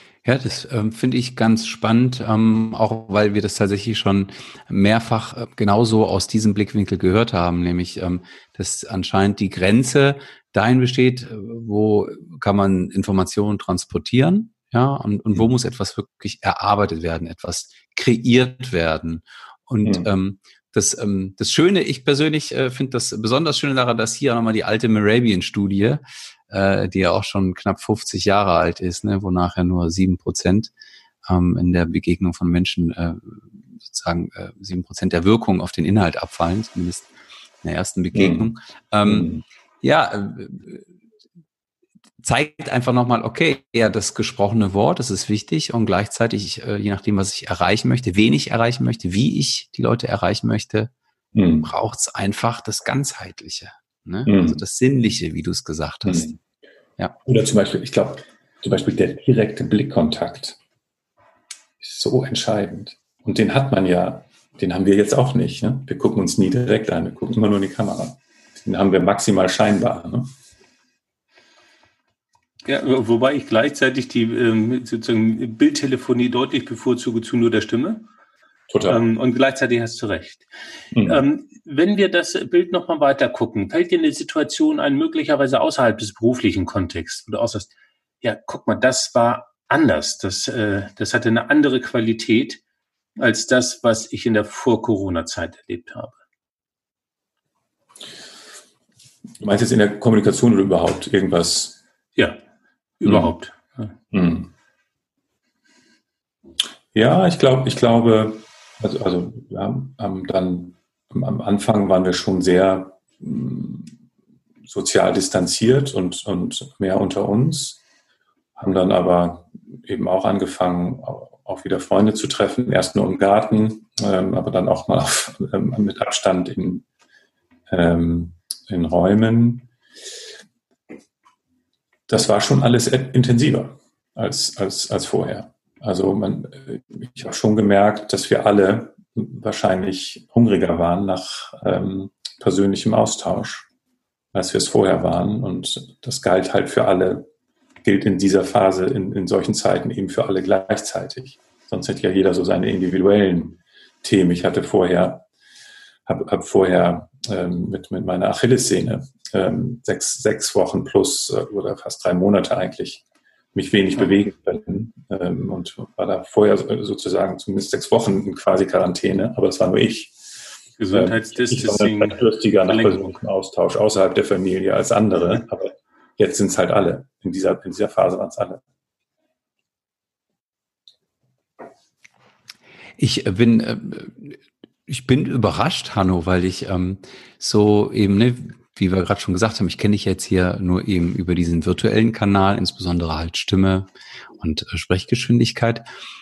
Ja, das ähm, finde ich ganz spannend, ähm, auch weil wir das tatsächlich schon mehrfach äh, genauso aus diesem Blickwinkel gehört haben, nämlich, ähm, dass anscheinend die Grenze dahin besteht, äh, wo kann man Informationen transportieren, ja, und, und wo mhm. muss etwas wirklich erarbeitet werden, etwas kreiert werden. Und mhm. ähm, das, ähm, das Schöne, ich persönlich äh, finde das besonders Schöne daran, dass hier nochmal die alte Moravian-Studie äh, die ja auch schon knapp 50 Jahre alt ist, ne, wo nachher nur sieben Prozent ähm, in der Begegnung von Menschen äh, sozusagen äh, sieben Prozent der Wirkung auf den Inhalt abfallen, zumindest in der ersten Begegnung. Mhm. Ähm, mhm. Ja, äh, zeigt einfach nochmal, okay, ja, das gesprochene Wort, das ist wichtig und gleichzeitig, äh, je nachdem, was ich erreichen möchte, wen ich erreichen möchte, wie ich die Leute erreichen möchte, mhm. braucht es einfach das Ganzheitliche. Ne? Mhm. Also das Sinnliche, wie du es gesagt hast. Mhm. Ja. Oder zum Beispiel, ich glaube, zum Beispiel der direkte Blickkontakt ist so entscheidend. Und den hat man ja, den haben wir jetzt auch nicht. Ne? Wir gucken uns nie direkt an, wir gucken immer nur in die Kamera. Den haben wir maximal scheinbar. Ne? Ja, wobei ich gleichzeitig die ähm, sozusagen Bildtelefonie deutlich bevorzuge zu nur der Stimme. Total. Ähm, und gleichzeitig hast du recht. Mhm. Ähm, wenn wir das Bild nochmal weiter gucken, fällt dir eine Situation ein, möglicherweise außerhalb des beruflichen Kontexts, wo du aussagst, ja, guck mal, das war anders. Das, äh, das hatte eine andere Qualität als das, was ich in der Vor-Corona-Zeit erlebt habe. Du meinst jetzt in der Kommunikation oder überhaupt irgendwas? Ja, überhaupt. Mhm. Ja, ich glaube, ich glaube, also, also wir haben, haben dann am Anfang waren wir schon sehr mh, sozial distanziert und, und mehr unter uns, haben dann aber eben auch angefangen, auch wieder Freunde zu treffen, erst nur im Garten, ähm, aber dann auch mal auf, ähm, mit Abstand in, ähm, in Räumen. Das war schon alles intensiver als, als, als vorher. Also man, ich habe schon gemerkt, dass wir alle wahrscheinlich hungriger waren nach ähm, persönlichem Austausch, als wir es vorher waren. Und das galt halt für alle, gilt in dieser Phase, in, in solchen Zeiten eben für alle gleichzeitig. Sonst hätte ja jeder so seine individuellen Themen. Ich hatte vorher, habe hab vorher ähm, mit, mit meiner Achillessehne ähm, sechs, sechs Wochen plus äh, oder fast drei Monate eigentlich mich wenig bewegen können ähm, und war da vorher sozusagen zumindest sechs Wochen in quasi Quarantäne, aber das war nur ich. Gesundheitsdistancing. Ähm, ich war nach Austausch außerhalb der Familie als andere, aber jetzt sind es halt alle. In dieser, in dieser Phase waren es alle. Ich bin, äh, ich bin überrascht, Hanno, weil ich ähm, so eben, ne, wie wir gerade schon gesagt haben, ich kenne dich jetzt hier nur eben über diesen virtuellen Kanal, insbesondere halt Stimme und äh, Sprechgeschwindigkeit.